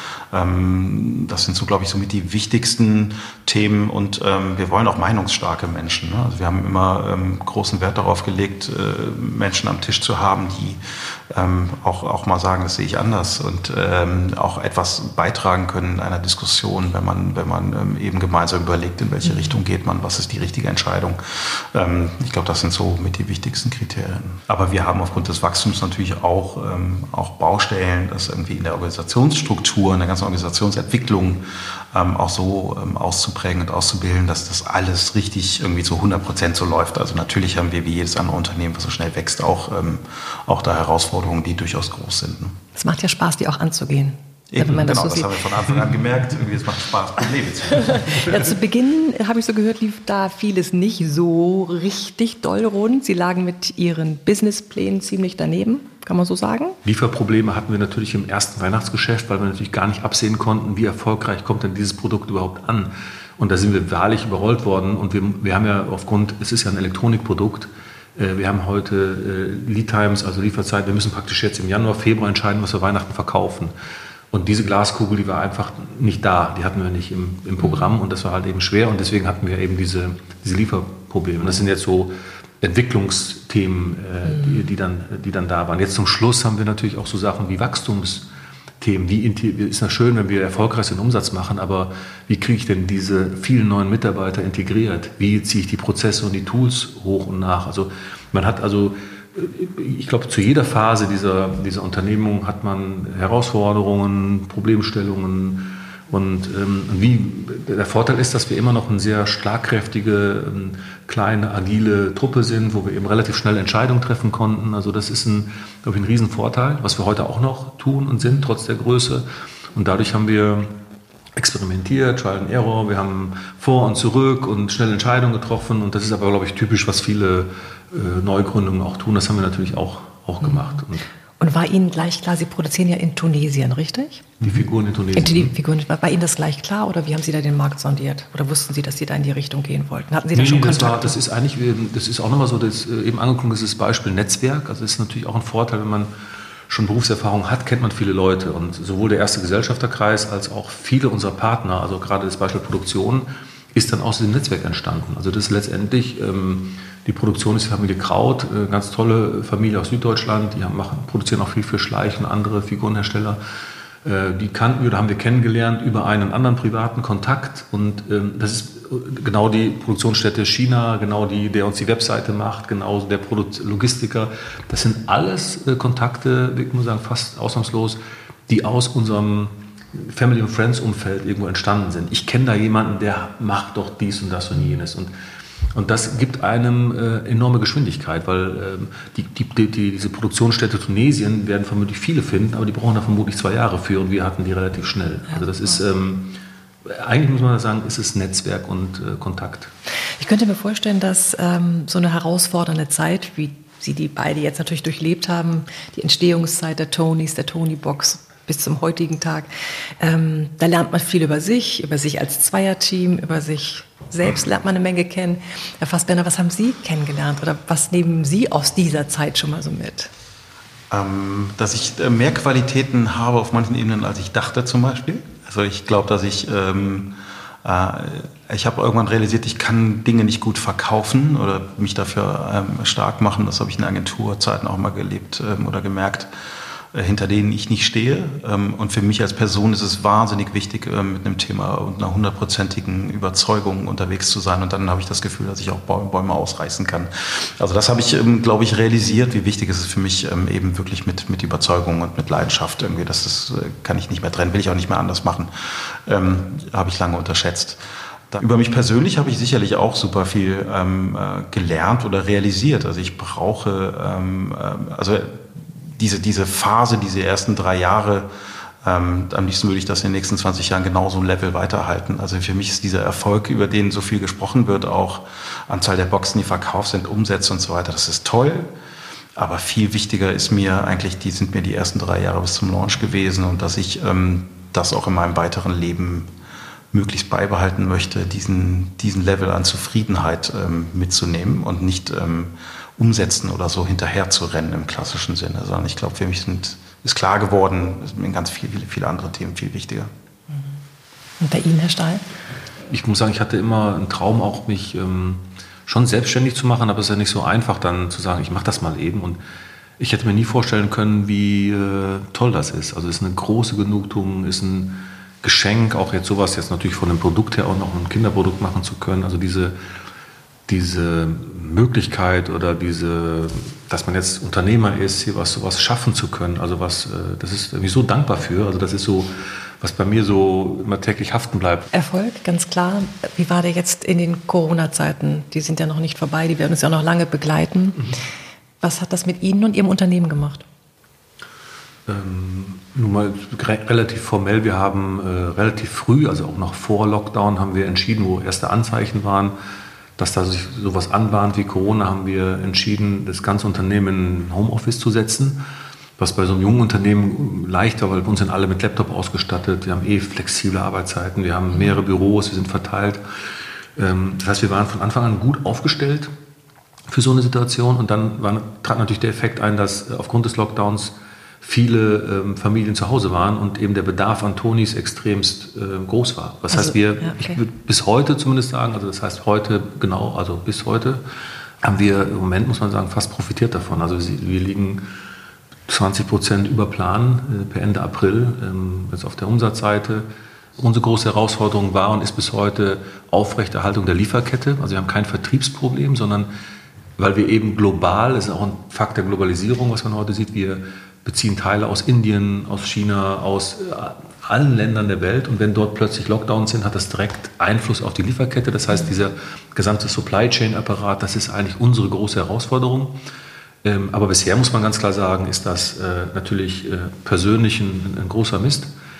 Ähm, das sind so, glaube ich, somit die wichtigsten Themen und ähm, wir wollen auch meinungsstarke Menschen. Ne? Also wir haben immer ähm, großen Wert darauf gelegt, äh, Menschen am Tisch zu haben, die ähm, auch, auch mal sagen, das sehe ich anders und ähm, auch etwas beitragen können in einer Diskussion, wenn man, wenn man ähm, eben gemeinsam überlegt, in welche mhm. Richtung geht man, was ist die richtige Entscheidung. Ähm, ich glaube, das sind so mit die wichtigsten Kriterien. Aber wir haben aufgrund des Wachstums natürlich auch, ähm, auch Baustellen, dass irgendwie in der Organisationsstruktur eine ganz ganzen Organisationsentwicklung ähm, auch so ähm, auszuprägen und auszubilden, dass das alles richtig irgendwie zu 100 Prozent so läuft. Also natürlich haben wir wie jedes andere Unternehmen, was so schnell wächst, auch, ähm, auch da Herausforderungen, die durchaus groß sind. Ne? Es macht ja Spaß, die auch anzugehen. Eben, wenn man das, genau, so das haben wir von Anfang an gemerkt. Irgendwie, es macht Spaß, Probleme zu ja, zu Beginn, habe ich so gehört, lief da vieles nicht so richtig doll rund. Sie lagen mit Ihren Businessplänen ziemlich daneben, kann man so sagen? Lieferprobleme hatten wir natürlich im ersten Weihnachtsgeschäft, weil wir natürlich gar nicht absehen konnten, wie erfolgreich kommt denn dieses Produkt überhaupt an. Und da sind wir wahrlich überrollt worden. Und wir, wir haben ja aufgrund, es ist ja ein Elektronikprodukt, äh, wir haben heute äh, Lead Times, also Lieferzeit. Wir müssen praktisch jetzt im Januar, Februar entscheiden, was wir Weihnachten verkaufen. Und diese Glaskugel, die war einfach nicht da, die hatten wir nicht im, im Programm und das war halt eben schwer und deswegen hatten wir eben diese, diese Lieferprobleme. Das sind jetzt so Entwicklungsthemen, äh, die, die, dann, die dann da waren. Jetzt zum Schluss haben wir natürlich auch so Sachen wie Wachstumsthemen. Wie ist das schön, wenn wir erfolgreich den Umsatz machen, aber wie kriege ich denn diese vielen neuen Mitarbeiter integriert? Wie ziehe ich die Prozesse und die Tools hoch und nach? Also man hat also ich glaube, zu jeder Phase dieser, dieser Unternehmung hat man Herausforderungen, Problemstellungen. Und ähm, wie, der Vorteil ist, dass wir immer noch eine sehr schlagkräftige, ähm, kleine, agile Truppe sind, wo wir eben relativ schnell Entscheidungen treffen konnten. Also das ist ein, glaube ich, ein Riesenvorteil, was wir heute auch noch tun und sind, trotz der Größe. Und dadurch haben wir experimentiert, Trial and Error, wir haben vor und zurück und schnell Entscheidungen getroffen. Und das ist aber, glaube ich, typisch, was viele äh, Neugründungen auch tun. Das haben wir natürlich auch, auch gemacht. Und, und war Ihnen gleich klar, Sie produzieren ja in Tunesien, richtig? Die Figuren in Tunesien. Die Figuren, war Ihnen das gleich klar oder wie haben Sie da den Markt sondiert? Oder wussten Sie, dass Sie da in die Richtung gehen wollten? Hatten Sie da nee, schon nee, das, war, das ist eigentlich, das ist auch nochmal so, das äh, eben angekommen ist das Beispiel Netzwerk. Also das ist natürlich auch ein Vorteil, wenn man schon Berufserfahrung hat, kennt man viele Leute. Und sowohl der erste Gesellschafterkreis als auch viele unserer Partner, also gerade das Beispiel Produktion, ist dann aus diesem Netzwerk entstanden. Also das ist letztendlich, ähm, die Produktion ist die Familie Kraut, äh, ganz tolle Familie aus Süddeutschland, die machen, produzieren auch viel für Schleich und andere Figurenhersteller. Äh, die kannten wir oder haben wir kennengelernt über einen anderen privaten Kontakt. Und ähm, das ist genau die Produktionsstätte China, genau die, der uns die Webseite macht, genau der Produkt Logistiker. Das sind alles äh, Kontakte, ich muss sagen, fast ausnahmslos, die aus unserem Family and Friends Umfeld irgendwo entstanden sind. Ich kenne da jemanden, der macht doch dies und das und jenes. Und, und das gibt einem äh, enorme Geschwindigkeit, weil ähm, die, die, die, diese Produktionsstätte Tunesien werden vermutlich viele finden, aber die brauchen da vermutlich zwei Jahre für und wir hatten die relativ schnell. Also das ist ähm, eigentlich muss man sagen, ist es Netzwerk und äh, Kontakt. Ich könnte mir vorstellen, dass ähm, so eine herausfordernde Zeit, wie Sie die beide jetzt natürlich durchlebt haben, die Entstehungszeit der Tonys, der Tony-Box, bis zum heutigen Tag. Ähm, da lernt man viel über sich, über sich als Zweierteam, über sich selbst lernt man eine Menge kennen. Herr Fassbender, was haben Sie kennengelernt oder was nehmen Sie aus dieser Zeit schon mal so mit? Ähm, dass ich äh, mehr Qualitäten habe auf manchen Ebenen, als ich dachte zum Beispiel. Also ich glaube, dass ich... Ähm, äh, ich habe irgendwann realisiert, ich kann Dinge nicht gut verkaufen oder mich dafür ähm, stark machen. Das habe ich in Agenturzeiten auch mal gelebt ähm, oder gemerkt. Äh, hinter denen ich nicht stehe. Ähm, und für mich als Person ist es wahnsinnig wichtig, ähm, mit einem Thema und einer hundertprozentigen Überzeugung unterwegs zu sein. Und dann habe ich das Gefühl, dass ich auch Bäume ausreißen kann. Also das habe ich, ähm, glaube ich, realisiert, wie wichtig es ist für mich, eben wirklich mit, mit Überzeugung und mit Leidenschaft irgendwie. Das ist, äh, kann ich nicht mehr trennen, will ich auch nicht mehr anders machen. Ähm, habe ich lange unterschätzt. Über mich persönlich habe ich sicherlich auch super viel ähm, gelernt oder realisiert. Also ich brauche, ähm, also diese, diese Phase, diese ersten drei Jahre, ähm, am liebsten würde ich das in den nächsten 20 Jahren genauso ein Level weiterhalten. Also für mich ist dieser Erfolg, über den so viel gesprochen wird, auch Anzahl der Boxen, die verkauft sind, Umsätze und so weiter, das ist toll. Aber viel wichtiger ist mir eigentlich, die sind mir die ersten drei Jahre bis zum Launch gewesen und dass ich ähm, das auch in meinem weiteren Leben möglichst beibehalten möchte, diesen, diesen Level an Zufriedenheit ähm, mitzunehmen und nicht ähm, umsetzen oder so hinterher zu rennen im klassischen Sinne, sondern ich glaube, für mich sind, ist klar geworden, sind ganz viele, viele, viele andere Themen viel wichtiger. Mhm. Und bei Ihnen, Herr Stahl? Ich muss sagen, ich hatte immer einen Traum, auch mich ähm, schon selbstständig zu machen, aber es ist ja nicht so einfach, dann zu sagen, ich mache das mal eben. Und ich hätte mir nie vorstellen können, wie äh, toll das ist. Also es ist eine große Genugtuung, ist ein Geschenk, auch jetzt sowas jetzt natürlich von dem Produkt her auch noch ein Kinderprodukt machen zu können. Also diese diese Möglichkeit oder diese, dass man jetzt Unternehmer ist, hier was sowas schaffen zu können, also was, äh, das ist irgendwie so dankbar für. Also das ist so, was bei mir so immer täglich haften bleibt. Erfolg, ganz klar. Wie war der jetzt in den Corona-Zeiten? Die sind ja noch nicht vorbei, die werden uns ja noch lange begleiten. Mhm. Was hat das mit Ihnen und Ihrem Unternehmen gemacht? Ähm, nun mal relativ formell, wir haben äh, relativ früh, also auch noch vor Lockdown, haben wir entschieden, wo erste Anzeichen waren, dass da sich sowas anbahnt wie Corona, haben wir entschieden, das ganze Unternehmen in Homeoffice zu setzen was bei so einem jungen Unternehmen leichter, weil uns sind alle mit Laptop ausgestattet, wir haben eh flexible Arbeitszeiten, wir haben mehrere Büros, wir sind verteilt. Ähm, das heißt, wir waren von Anfang an gut aufgestellt für so eine Situation und dann war, trat natürlich der Effekt ein, dass aufgrund des Lockdowns viele ähm, Familien zu Hause waren und eben der Bedarf an Tonis extremst äh, groß war. Das also, heißt, wir, ja, okay. ich würde bis heute zumindest sagen, also das heißt heute genau, also bis heute haben wir im Moment, muss man sagen, fast profitiert davon. Also wir liegen 20 Prozent über Plan äh, per Ende April, ähm, jetzt auf der Umsatzseite. Unsere große Herausforderung war und ist bis heute Aufrechterhaltung der Lieferkette. Also wir haben kein Vertriebsproblem, sondern weil wir eben global, das ist auch ein Fakt der Globalisierung, was man heute sieht, wir beziehen Teile aus Indien, aus China, aus äh, allen Ländern der Welt. Und wenn dort plötzlich Lockdowns sind, hat das direkt Einfluss auf die Lieferkette. Das heißt, dieser gesamte Supply Chain Apparat, das ist eigentlich unsere große Herausforderung. Ähm, aber bisher muss man ganz klar sagen, ist das äh, natürlich äh, persönlich ein, ein, großer Mist.